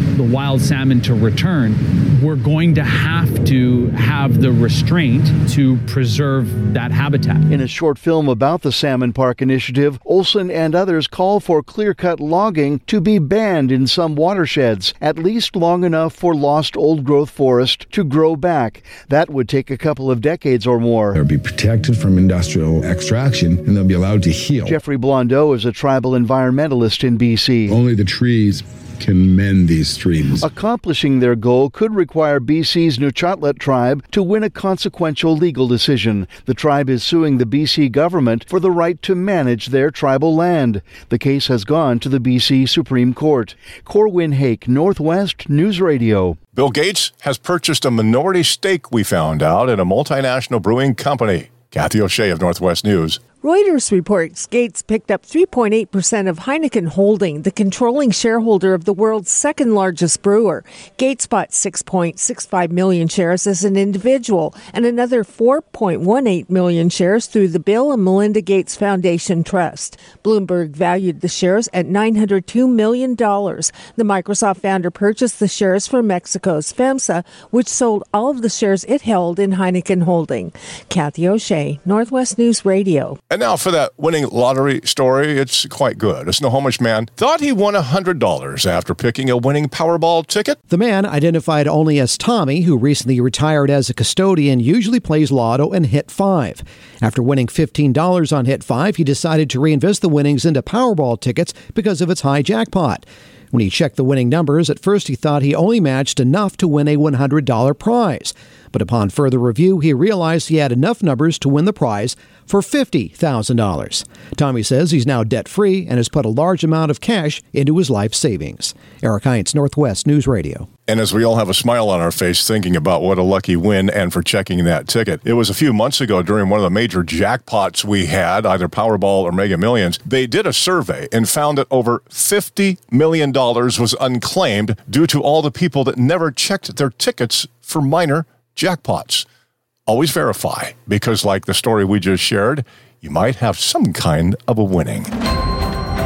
the wild salmon to return, we're going to have to have the restraint to preserve that habitat. In a short film about the Salmon Park initiative, Olsen and others call for clear cut logging to be banned in some watersheds, at least long enough for lost old growth forest to grow back. That would take a couple of decades or more. They'll be protected from industrial extraction and they'll be allowed to heal. Jeffrey Blondeau is a tribal environmentalist in BC. Only the trees can mend these streams. Accomplishing their goal could require BC's Nuchatlaht tribe to win a consequential legal decision. The tribe is suing the BC government for the right to manage their tribal land. The case has gone to the BC Supreme Court. Corwin Hake, Northwest News Radio. Bill Gates has purchased a minority stake, we found out, in a multinational brewing company. Kathy O'Shea of Northwest News. Reuters reports Gates picked up 3.8% of Heineken Holding, the controlling shareholder of the world's second largest brewer. Gates bought 6.65 million shares as an individual and another 4.18 million shares through the Bill and Melinda Gates Foundation Trust. Bloomberg valued the shares at $902 million. The Microsoft founder purchased the shares from Mexico's FEMSA, which sold all of the shares it held in Heineken Holding. Kathy O'Shea, Northwest News Radio. And now for that winning lottery story, it's quite good. A Snohomish man thought he won $100 after picking a winning Powerball ticket. The man, identified only as Tommy, who recently retired as a custodian, usually plays lotto and hit 5. After winning $15 on hit 5, he decided to reinvest the winnings into Powerball tickets because of its high jackpot. When he checked the winning numbers, at first he thought he only matched enough to win a $100 prize. But upon further review, he realized he had enough numbers to win the prize for $50,000. Tommy says he's now debt free and has put a large amount of cash into his life savings. Eric Heinz, Northwest News Radio. And as we all have a smile on our face thinking about what a lucky win and for checking that ticket, it was a few months ago during one of the major jackpots we had, either Powerball or Mega Millions. They did a survey and found that over $50 million was unclaimed due to all the people that never checked their tickets for minor jackpots. Always verify because, like the story we just shared, you might have some kind of a winning.